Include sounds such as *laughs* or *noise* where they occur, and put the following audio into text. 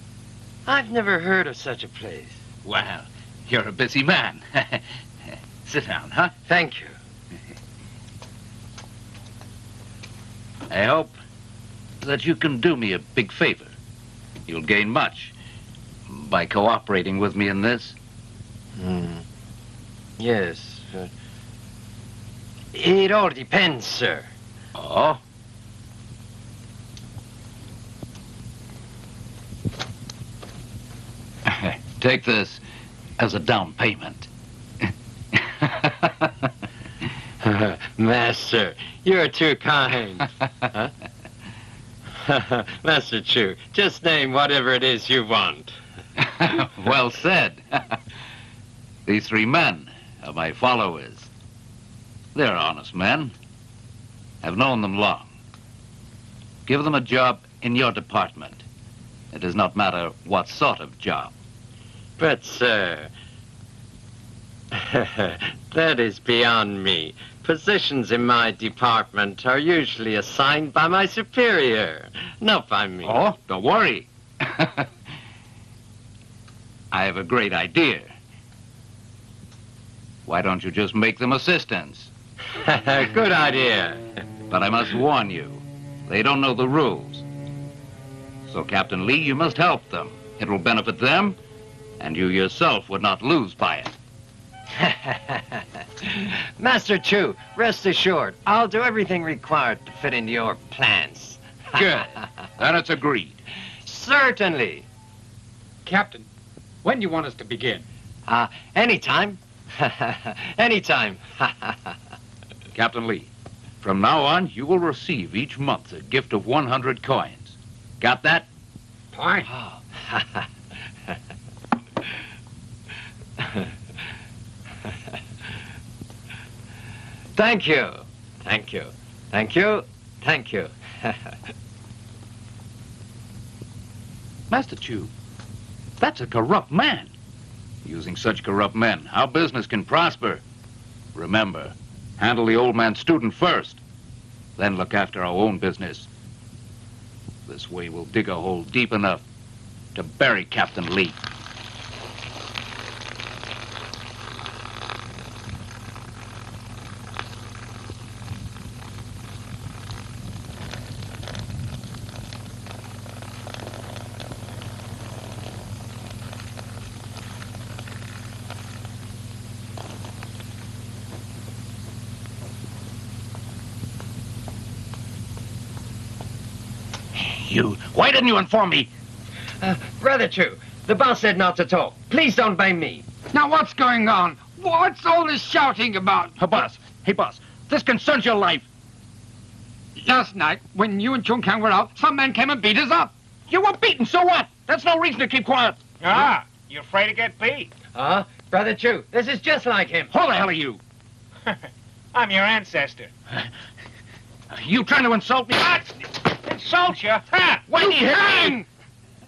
I've never heard of such a place. Well, you're a busy man. *laughs* Sit down, huh? Thank you. I hope that you can do me a big favor. You'll gain much by cooperating with me in this. Hmm. Yes. it all depends, sir. Oh? Take this as a down payment. *laughs* Master, you're too kind. Huh? *laughs* *laughs* Master Chu, just name whatever it is you want. well said. These three men are my followers. They're honest men. I've known them long. Give them a job in your department. It does not matter what sort of job. But, sir, *laughs* that is beyond me. Positions in my department are usually assigned by my superior, not by me. Oh, don't worry. *laughs* I have a great idea. Why don't you just make them assistants? *laughs* Good idea. But I must warn you, they don't know the rules. So, Captain Lee, you must help them. It will benefit them, And you yourself would not lose by it. *laughs* Master Chu, rest assured, I'll do everything required to fit into your plans. *laughs* Good. then it's agreed. Certainly. Captain, when do you want us to begin? Uh, anytime. *laughs* anytime. Captain Lee, from now on, you will receive each month a gift of 100 coins. Got that? Fine. *laughs* Thank you. Thank you. Thank you. Thank you. *laughs* Master Chu, that's a corrupt man. Using such corrupt men, how business can prosper. Remember, handle the old man's student first, then look after our own business. This way we'll dig a hole deep enough to bury Captain Lee. You, why didn't you inform me? Uh, Brother Chu, the boss said not to talk. Please don't blame me. Now what's going on? What's all this shouting about? Hey, boss. Hey, boss. This concerns your life. Last night, when you and Chung Kang were out, some men came and beat us up. You were beaten, so what? That's no reason to keep quiet. Ah, you afraid to get beat? Huh? Brother Chu, this is just like him. Who the hell are you? *laughs* I'm your ancestor. *laughs* You trying to insult me? Insult you? Ha! Do you hit me?